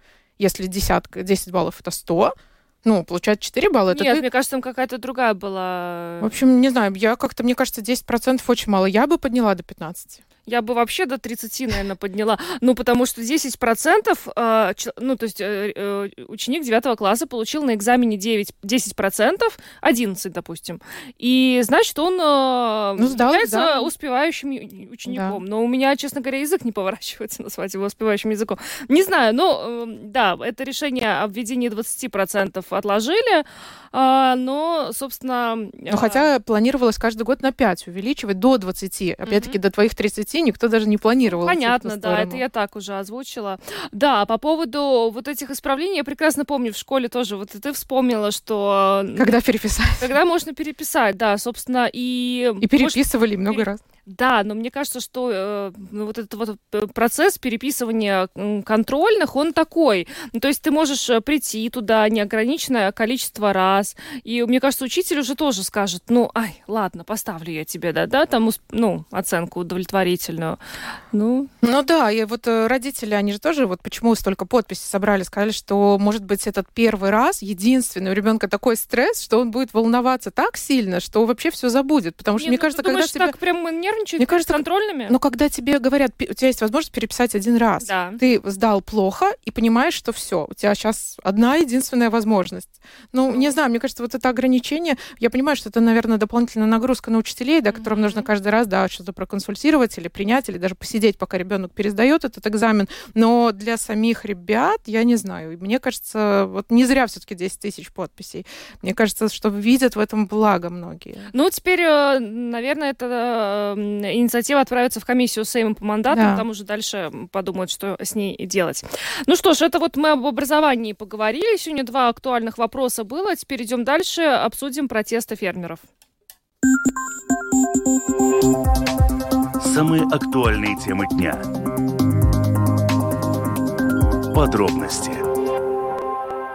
Если десятка, 10 баллов это 100, ну, получается 4 балла. Это Нет, ты... мне кажется, там какая-то другая была. В общем, не знаю, я как-то, мне кажется, 10% очень мало. Я бы подняла до 15 я бы вообще до 30, наверное, подняла. Ну, потому что 10%, э, ну, то есть э, э, ученик 9 класса получил на экзамене 9, 10%, 11, допустим. И, значит, он э, ну, сдал, является да. успевающим учеником. Да. Но у меня, честно говоря, язык не поворачивается назвать его успевающим языком. Не знаю, но, э, да, это решение о введении 20% отложили, э, но, собственно... Э, ну, хотя планировалось каждый год на 5 увеличивать до 20. Опять-таки, mm-hmm. до твоих 30 России никто даже не планировал. Понятно, да, это я так уже озвучила. Да, по поводу вот этих исправлений, я прекрасно помню, в школе тоже, вот ты вспомнила, что... Когда переписать. Когда можно переписать, да, собственно, и... И переписывали может... много раз. Да, но мне кажется, что э, ну, вот этот вот э, процесс переписывания контрольных, он такой. Ну, то есть ты можешь э, прийти туда неограниченное количество раз, и мне кажется, учитель уже тоже скажет, ну, ай, ладно, поставлю я тебе, да, да, там, ну, оценку удовлетворительную. Ну, ну да, и вот э, родители, они же тоже, вот почему столько подписей собрали, сказали, что, может быть, этот первый раз, единственный, у ребенка такой стресс, что он будет волноваться так сильно, что вообще все забудет, потому что, Нет, мне ну, кажется, думаешь, когда тебе... так прям нервничают Мне кажется, контрольными? Ну, когда тебе говорят, у тебя есть возможность переписать один раз, да. ты сдал плохо и понимаешь, что все, у тебя сейчас одна единственная возможность. Ну, не знаю, мне кажется, вот это ограничение, я понимаю, что это, наверное, дополнительная нагрузка на учителей, да, которым mm-hmm. нужно каждый раз, да, что-то проконсультировать или принять, или даже посидеть, пока ребенок пересдает этот экзамен. Но для самих ребят, я не знаю, мне кажется, вот не зря все-таки 10 тысяч подписей. Мне кажется, что видят в этом благо многие. Ну, теперь, э, наверное, это э, инициатива отправится в комиссию Сейма по мандатам, да. там уже дальше подумают, что с ней делать. Ну что ж, это вот мы об образовании поговорили. Сегодня два актуальных вопроса было. Теперь идем дальше, обсудим протесты фермеров. Самые актуальные темы дня. Подробности